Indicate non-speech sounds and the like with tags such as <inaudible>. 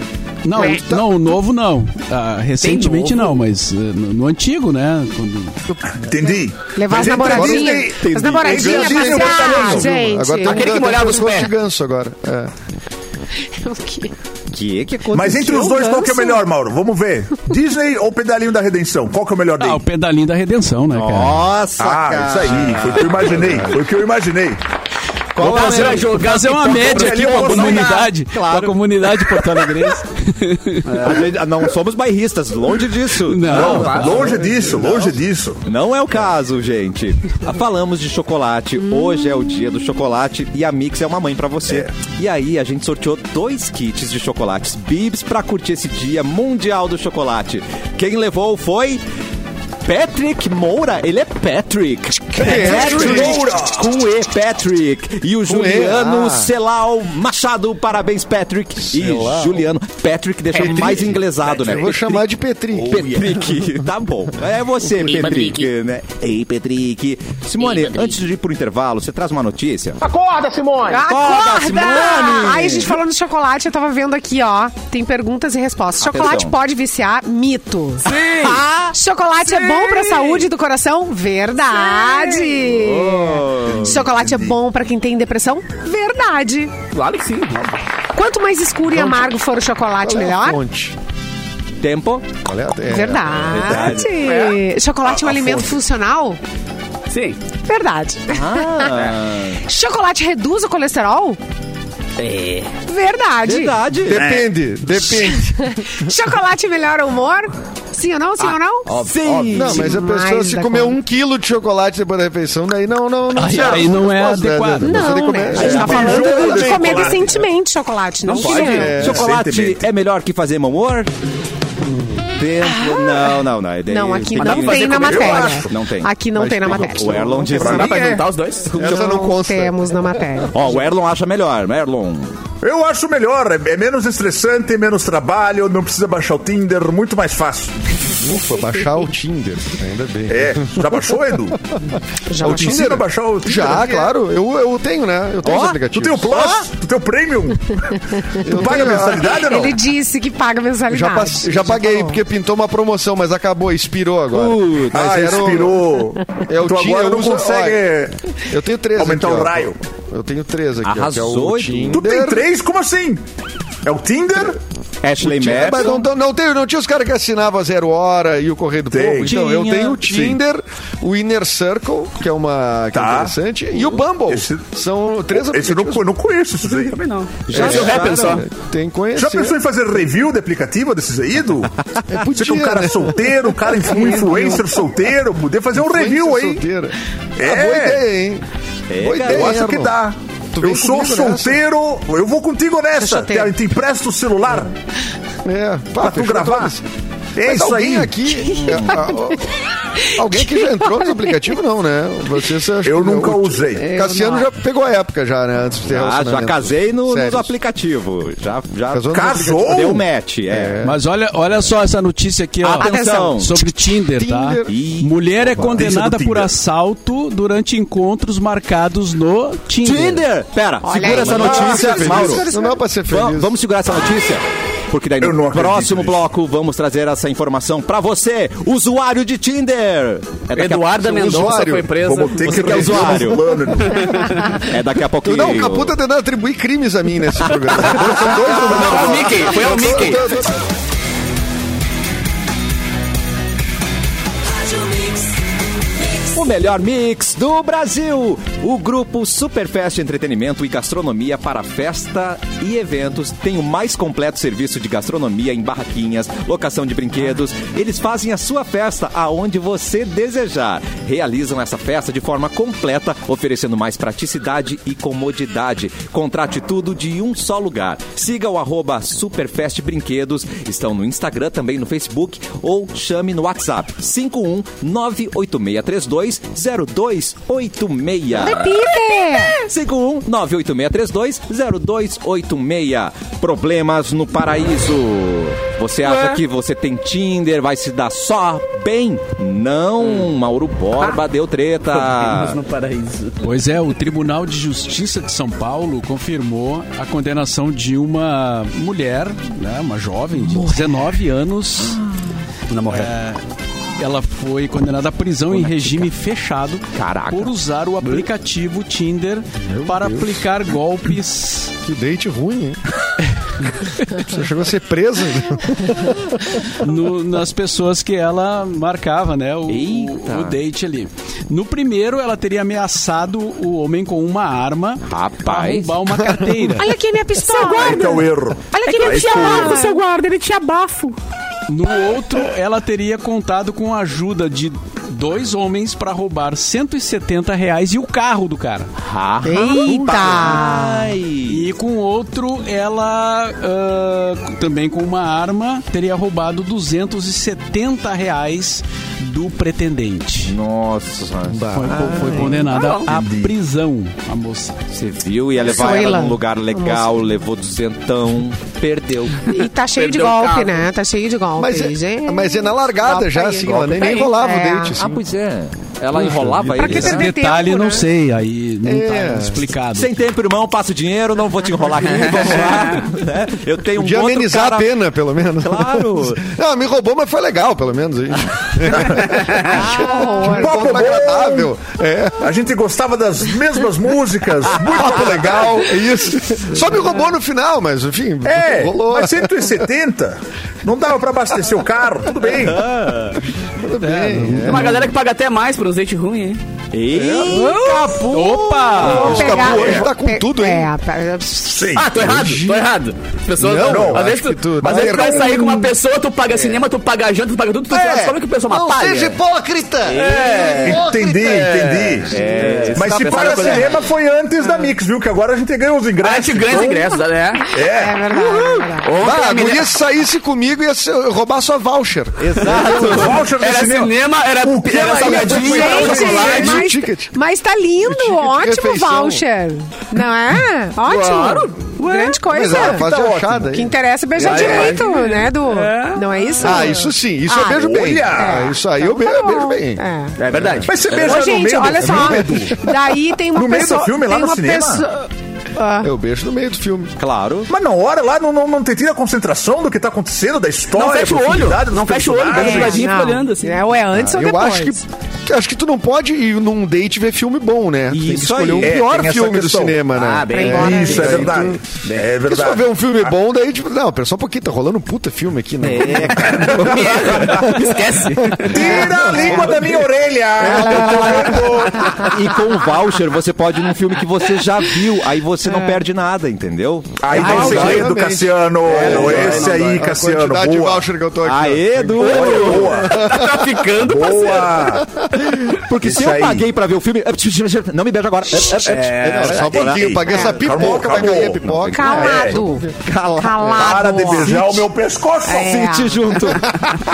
Não, não, o novo não. Ah, recentemente novo? não, mas eh, no, no antigo, né? Quando- Entendi. Levar as Mas entre a Disney- namoradinhas. As namoradinhas Entendi. passear, Entendi. Agora gente. tem é um Aquele que tem molhava pessoas os pés. de ganso agora. É. <laughs> O quê? Que que aconteceu? Mas entre os dois, qual que é o Ganso? melhor, Mauro? Vamos ver. Disney ou pedalinho da redenção? Qual que é o melhor Ah, o dele? pedalinho da redenção, né, cara? Nossa, Ah, cara. é isso aí. Foi o que eu imaginei. Foi o que eu imaginei. Vou fazer, é? vou fazer é uma média ali, aqui com a vou jogar. comunidade, Claro. com a comunidade porto-alegrense. <laughs> A gente- ah, não somos bairristas, longe disso. Não, longe disso, longe disso. Não é o caso, gente. Ah, Falamos de chocolate. Hoje é o dia do chocolate e a Mix é uma mãe pra você. E aí a gente sorteou dois kits de chocolates Bibs pra curtir esse dia mundial do chocolate. Quem levou foi Patrick Moura. Ele é Patrick. Patrick Moura. Com E, Patrick. E o Juliano ah. Celal Machado. Parabéns, Patrick. E Juliano. Patrick deixa mais inglesado, né? Eu vou chamar de Petri. Petrick, tá bom. É você, Ei, Petrick, Patrick. né? Ei, Petrick. Simone, Ei, Patrick. antes de ir pro intervalo, você traz uma notícia? Ah, Acorda! Simone! Aí a gente falando de chocolate, eu tava vendo aqui, ó. Tem perguntas e respostas. Chocolate Atenção. pode viciar? Mito. <laughs> Sim! Chocolate é bom pra saúde do coração? Verdade! Chocolate é bom pra quem tem depressão? Verdade! Claro que sim. Quanto mais escuro e amargo for o chocolate, Qual é a melhor? fonte? Tempo? Qual é a- é, Verdade. Chocolate é um alimento funcional? Sim. Verdade. <laughs> Chocolate reduz o colesterol? É. Verdade. Verdade. É. Depende, depende. <laughs> Ah, Chocolate melhora o humor? Sim ou não? Sim ou não? Ah, Sim. Não, mas a Demais né, pessoa se da comer conta. um quilo de chocolate depois da refeição, daí não, não, não. Aí- serve. aí não é posso, né, adequado. né? Você tem que Não, né? comer- A gente tá É. falando beijou, de né, comer chocolate. decentemente chocolate, não, Pode. comer. né? Chocolate sentimento. é melhor que fazer mau humor? Tempo? Não, não, é não. Não, aqui Tem não que- tem comer, na eu matéria. acho. Não tem. Aqui não tem na O matéria. Erlon disse. Pra Dá mim pra é. juntar os dois? Essa não consta. temos na matéria. Então, Ó, o Erlon acha melhor, né, Erlon? Eu acho melhor, é é menos estressante, menos trabalho, não precisa baixar o Tinder, muito mais fácil. Ufa, baixar o Tinder, ainda bem. É, já baixou, Edu? Já o baixou. Tinder a baixar o Tinder? Já, claro, eu, eu tenho, né? Eu tenho os Tu aplicativos. tem o Plus? Tu tem o Premium? <laughs> Eu Tu paga tenho, mensalidade ou não? Ele disse que paga ah, mensalidade. Já, pas- já paguei, falou. porque pintou uma promoção, mas acabou, expirou agora. Putz. mas Ah, era o- expirou. É o tu Tinder, agora <laughs> eu não uso- consegue... Eu tenho três Aumentar aqui, o ó. raio. Eu tenho três <laughs> aqui, Arrasou, ó, que é o Edu. Tinder. Tu tem três? Como assim? É o Tinder? Ashley É, mas não, Madison. não, não, tem, não tinha os caras que assinavam Zero Hora e o Correio do Tem. Povo? Então, eu Tinha. tenho o Tinder, o Inner Circle, que é uma que é Tá. interessante, e o Bumble. Esse- São três Esse eu não, eu não conheço isso aí. Já se é o rapper só. Tem que conhecer. Já pensou em fazer review de aplicativo desses aí, <laughs> Edu? Você que é um podia, cara né? solteiro, um cara influ- um influencer solteiro, poder fazer um review aí. Solteira. É. Ah, boa ideia, hein? É, boa ideia, Eu acho que Erlon. dá. Tu eu vem sou comigo nessa? solteiro, eu vou contigo nessa. é solteiro. Te, te empresto o celular. É, pá, Pra tu fechou gravar? todas. Mas É isso alguém aí. aqui. é, a- a- alguém aqui já entrou nos aplicativos, não, né? Você, você acha Eu que- nunca o- usei. Cassiano já pegou a época, já, né? Antes de ter Ah, já relacionamento. casei no, nos Sérios. aplicativos. Já, já Casou nos Casou? tipo, deu match, é. Mas olha, olha só essa notícia aqui, ó. Atenção. Sobre Tinder, tá? Tinder. Ih, Mulher é condenada do por Tinder. assalto durante encontros marcados no Tinder. Tinder! Pera, Olha segura aí. essa Não dá pra ser notícia, feliz. Mauro. Não dá pra ser Va- feliz. Vamos segurar essa notícia? Porque daí Eu não no acredito próximo nisso. bloco vamos trazer essa informação pra você, usuário de Tinder. É daqui a- Eduarda Mendonça usuário. foi presa. Vamos ter Você que que é rever usuário. o plano. <laughs> É daqui a pouquinho. Não, o Capu tá tentando atribuir crimes a mim nesse programa. São dois no Foi programa. o Mickey, foi o Mickey. O melhor mix do Brasil! O grupo Superfest Entretenimento e Gastronomia para festa e eventos tem o mais completo serviço de gastronomia em barraquinhas, locação de brinquedos. Eles fazem a sua festa aonde você desejar. Realizam essa festa de forma completa, oferecendo mais praticidade e comodidade. Contrate tudo de um só lugar. Siga o arroba Superfest Brinquedos. Estão no Instagram, também no Facebook ou chame no WhatsApp 51 98632 0286. Peter! 51 98632 0286. Problemas no paraíso. Você acha que você tem Tinder, vai se dar só bem? Não, Mauro Borba deu treta. Problemas tá no paraíso. Pois é, o Tribunal de Justiça de São Paulo confirmou a condenação de uma mulher, né, uma jovem de 19 anos. Na morrer. É, ela foi condenada à prisão em regime fechado Caraca. por usar o aplicativo Tinder para aplicar golpes. Que date ruim, hein? <laughs> Você chegou a ser presa. no- nas pessoas que ela marcava, né? O, Eita. o date ali. No primeiro, ela teria ameaçado o homem com uma arma para Rapaz. roubar uma carteira. Olha aqui minha pistola! Aí que é o erro. é Olha aqui minha pistola! seu guarda, ele te abafa! No outro, ela teria contado com a ajuda de dois homens para roubar R$ 170 reais e o carro do cara. Ah, Eita! Ai. E com outro, ela ah, também com uma arma teria roubado 270 reais do pretendente. Nossa, Foi, foi condenada à prisão, a moça. você viu? Ia levar Soila. ela num lugar legal, levou duzentão, perdeu. E tá cheio de Perdeu o golpe, carro. né? Tá cheio de golpe. Mas é, gente. mas é na largada Golpe já, aí. assim, ela nem, nem aí. rolava É. o date. Ah, Assim. pois é. Ela enrolava Pra que ele. Esse né? perder detalhe tempo, não né? sei, aí não É. tá <laughs> explicado. Sem tempo, irmão, passa o dinheiro, não vou te enrolar aqui. Vamos lá. né? Eu tenho um Podia outro amenizar cara... a pena, pelo menos. Claro. <laughs> Não, me roubou, mas foi legal, pelo menos. Aí. Ah, horror. Papo bom. agradável. É, A gente gostava das mesmas músicas. <laughs> Muito papo legal. legal. é Isso. Só me roubou no final, mas enfim, É, rolou. mas 170 não dava pra abastecer o carro, tudo bem. Ah. Tudo bem. É, né? Tem uma galera que paga até mais por um date ruim, hein? Eita, Ah, Opa! Vou pegar- Capu hoje tá com Pe- tudo, hein? É, pra- Sim. Ah, tô errado, tô errado. As pessoas. Não, não, às acho vezes tu, que tu- às tá vezes tu vai errado. sair com uma pessoa, tu paga cinema, tu paga janta, tu paga tudo, tu É. descobre que o pessoal é uma palha. hipócrita! É. É. Entendi, entendi. Mas Tá se é, pensando paga na coisa cinema foi antes da Mix, viu? Que agora a gente ganha os A ingressos. gente ganha os Então, ingressos, né? É. É verdade, é verdade. Ontem Ah, a a menina- guria saísse comigo e ia se- roubar sua voucher. O <laughs> voucher do Era cinema. cinema, era, O que era ela ia salgadinho, dizer, era é gente? chocolate. o mas, ticket. mas tá lindo, ticket de ótimo refeição. voucher. Não é? Ótimo. Claro. Grande É. Mas ela coisa. faz Tá ótimo. a achada. O que aí. interessa é beijar direito, né, Du? Não é isso? Ah, isso sim. Isso eu Ah, beijo bem. olha. Ah, isso aí eu Então be- tá eu beijo bom. bem. É. É verdade. Mas você Ô, beija no gente, meio do olha filme, só. né, Edu? Daí tem uma No meio do pessoa. filme, lá tem no uma cinema? pessoa- Ah, Eu é beijo no meio do filme. Claro. Mas na hora lá não, não, não tem tira a concentração do que tá acontecendo, da história. Não fecha da o olho, profundidade dos não fecha o olho, personagens. beijo É, Jogadinho fica não. olhando assim. É, ou é antes ou Ah, eu depois. acho que, acho que tu não pode ir num date ver filme bom, né? Tu tem que Isso escolher aí. o É, pior tem essa filme do questão. cinema, né? Ah, bem. embora, Isso, é né? verdade. É Porque se for verdade. ver um filme bom, daí tipo, não, pera só um pouquinho, tá rolando um puta filme aqui, né? É, Esquece. <laughs> Tira a língua da <laughs> minha orelha! E com o voucher você pode ir num filme que você já viu, aí você você não perde nada, entendeu? Aí tem um segredo, exatamente. Cassiano. Esse aí, A Cassiano. quantidade de Boa. voucher que eu tô aqui. ó. Aê, Edu! Tá ficando, Boa. Porque se Isso eu aí. paguei pra ver o filme. Não me beija agora. É, só um pouquinho. Ei, Paguei essa é, acabou, pipoca, vai acabou. ganhar pipoca. É, Calado. Cala- Calado. Para de beijar o meu pescoço. É. Sente junto. <laughs>